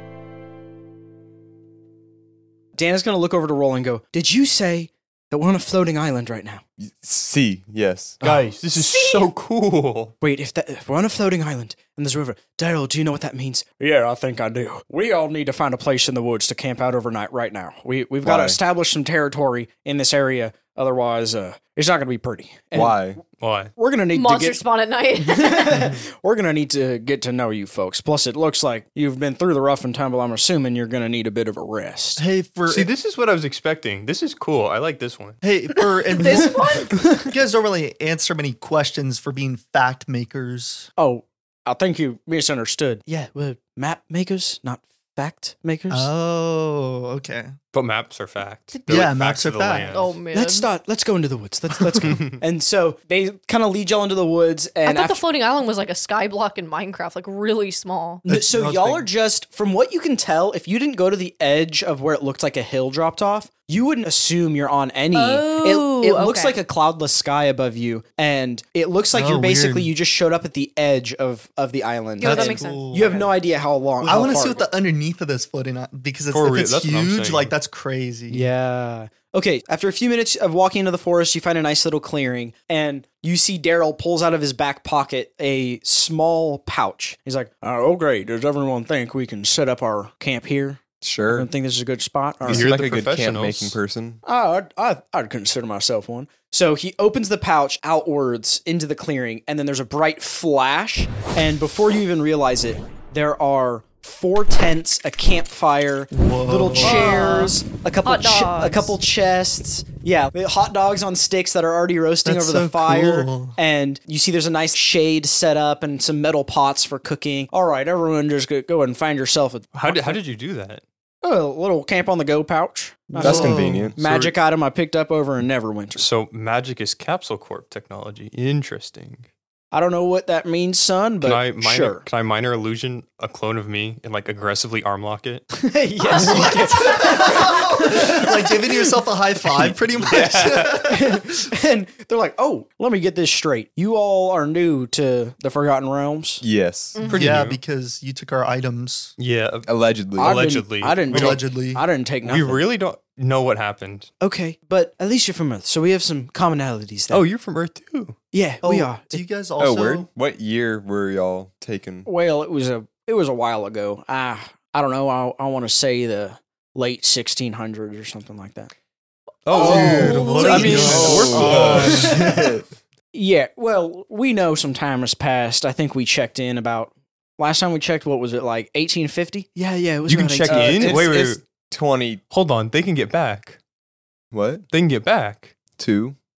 Dan is going to look over to Roll and go, Did you say that we're on a floating island right now? See, yes. Guys, this is so cool. Wait, if, that, if we're on a floating island and there's a river, Daryl, do you know what that means? Yeah, I think I do. We all need to find a place in the woods to camp out overnight right now. We, we've got to Why? establish some territory in this area. Otherwise, uh, it's not going to be pretty. And Why? Why? We're going to need to Monster get spawn at night. we're gonna need to get to know you folks. Plus, it looks like you've been through the rough and tumble. I'm assuming you're gonna need a bit of a rest. Hey, for See, this is what I was expecting. This is cool. I like this one. Hey, for this one, you guys don't really answer many questions for being fact makers. Oh, I think you misunderstood. Yeah, we're map makers, not fact makers. Oh, okay. But maps are fact. Yeah, like maps facts are of the fact. land. oh man. let's start. Let's go into the woods. Let's let's go. and so they kind of lead y'all into the woods, I and thought the after, floating island was like a sky block in Minecraft, like really small. N- so no, it's y'all big. are just from what you can tell. If you didn't go to the edge of where it looked like a hill dropped off, you wouldn't assume you're on any. It- Oh, it, looks okay. like a cloudless sky above you, and it looks like Oh, you're basically weird. you just showed up at the edge of of the island. Yeah, that And makes sense. You have no idea how long. I how want to far see it what the underneath of this floating on because it's, For if real, it's that's what I'm huge, saying. like that's crazy. Yeah. Okay, after a few minutes of walking into the forest, you find a nice little clearing and you see Daryl pulls out of his back pocket a small pouch. He's like, oh, oh, great. Does everyone think we can set up our camp here? Sure. Everyone think this is a good spot? All You right. seem You're like the a good camp making professionals. person. I'd, I'd, I'd consider myself one. So he opens the pouch outwards into the clearing, and then there's a bright flash. And before you even realize it, there are four tents, a campfire, little chairs, a couple, Hot ch- a dogs. couple chests. Yeah, hot dogs on sticks that are already roasting That's over the so fire. cool. And you see there's a nice shade set up and some metal pots for cooking. All right, everyone, just go, go and find yourself a, How did, how did you do that? a little camp on the go pouch. That's convenient. Magic item I picked up over in Neverwinter. So magic is capsule corp technology. Interesting. I don't know what that means, son, but Can I minor sure. can I minor illusion a clone of me and like aggressively arm lock it? yes. like giving yourself a high five, pretty much. and they're like, oh, let me get this straight. You all are new to the Forgotten Realms. Yes. Mm-hmm. Pretty yeah, new. because you took our items yeah. uh, Allegedly. I didn't- Allegedly. I didn't. We take- don't- allegedly. I didn't take We nothing. really don't know what happened. okay, but at least you're from Earth, so we have some commonalities there. Oh, you're from Earth too. yeah, Oh, we are. Do you guys Oh, also? word. What year were y'all taken? Well, it was a it was a while ago. I I don't know. I I want to say the late 1600s or something like that. Oh, Oh. Dude, what I are mean, you doing? we're Oh, shit. Yeah, well, we know some time has passed. I think we checked in about last time we checked. What was it like 1850? Yeah, yeah, it was. You can about check 1850. in. it's- wait, wait, it's- wait. 20 Hold on. They can get back. what? They can get back. 2.